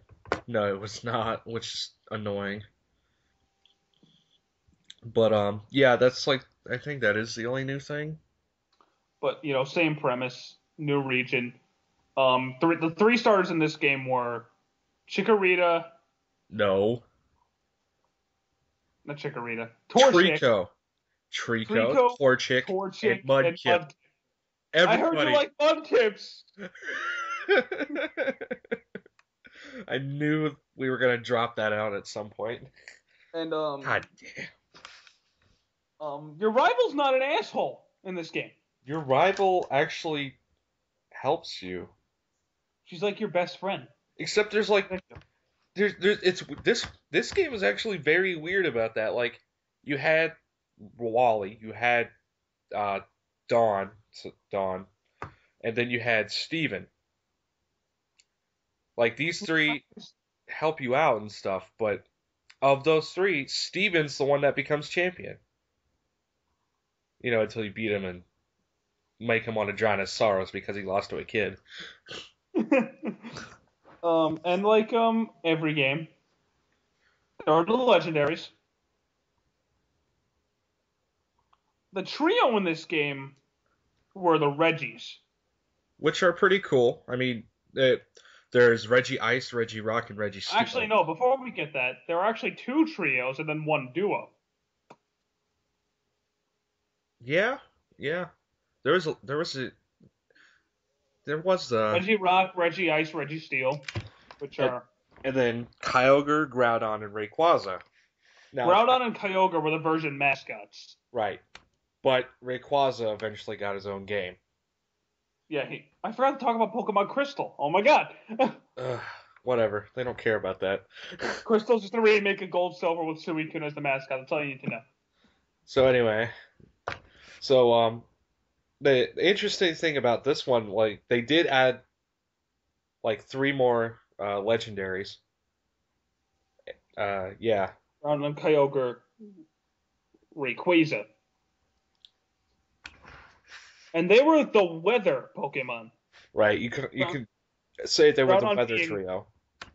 No, it was not, which is annoying. But um, yeah, that's like I think that is the only new thing. But you know, same premise, new region. Um, three, the three stars in this game were Chikorita, No. not Chikorita, Torchic, Treecko. Treecko, Treecko, Torchic, Torchic, and Mudkip. and Mud- I heard you like Mudkips. I knew we were gonna drop that out at some point. And um, God damn. um, your rival's not an asshole in this game. Your rival actually helps you. She's like your best friend. Except there's like there's there's it's this this game is actually very weird about that. Like you had Wally, you had uh So- Dawn, and then you had Steven. Like these three help you out and stuff, but of those three, Steven's the one that becomes champion. You know, until you beat him and make him want to drown his sorrows because he lost to a kid. um, and like um every game, there are the legendaries. The trio in this game were the Regis. which are pretty cool. I mean, uh, there's Regice, Reggie Rock, and Registeel. Actually, no. Before we get that, there are actually two trios and then one duo. Yeah, yeah. There was a, there was a there was the Reggie Rock, Regice, Reggie Steel, which Yeah. are and then Kyogre, Groudon, and Rayquaza. Now, Groudon and Kyogre were the version mascots. right, but Rayquaza eventually got his own game. Yeah, he, I forgot to talk about Pokemon Crystal. Oh my god. Ugh, whatever, they don't care about that. Crystal's just a remake of Gold Silver with Suicune as the mascot. That's all you need to know. So anyway, so um, the, the interesting thing about this one, like they did add like three more uh, legendaries. Uh, yeah, Groudon and Kyogre, Rayquaza. And they were the weather Pokemon. right. You could you could say they were the weather being- trio.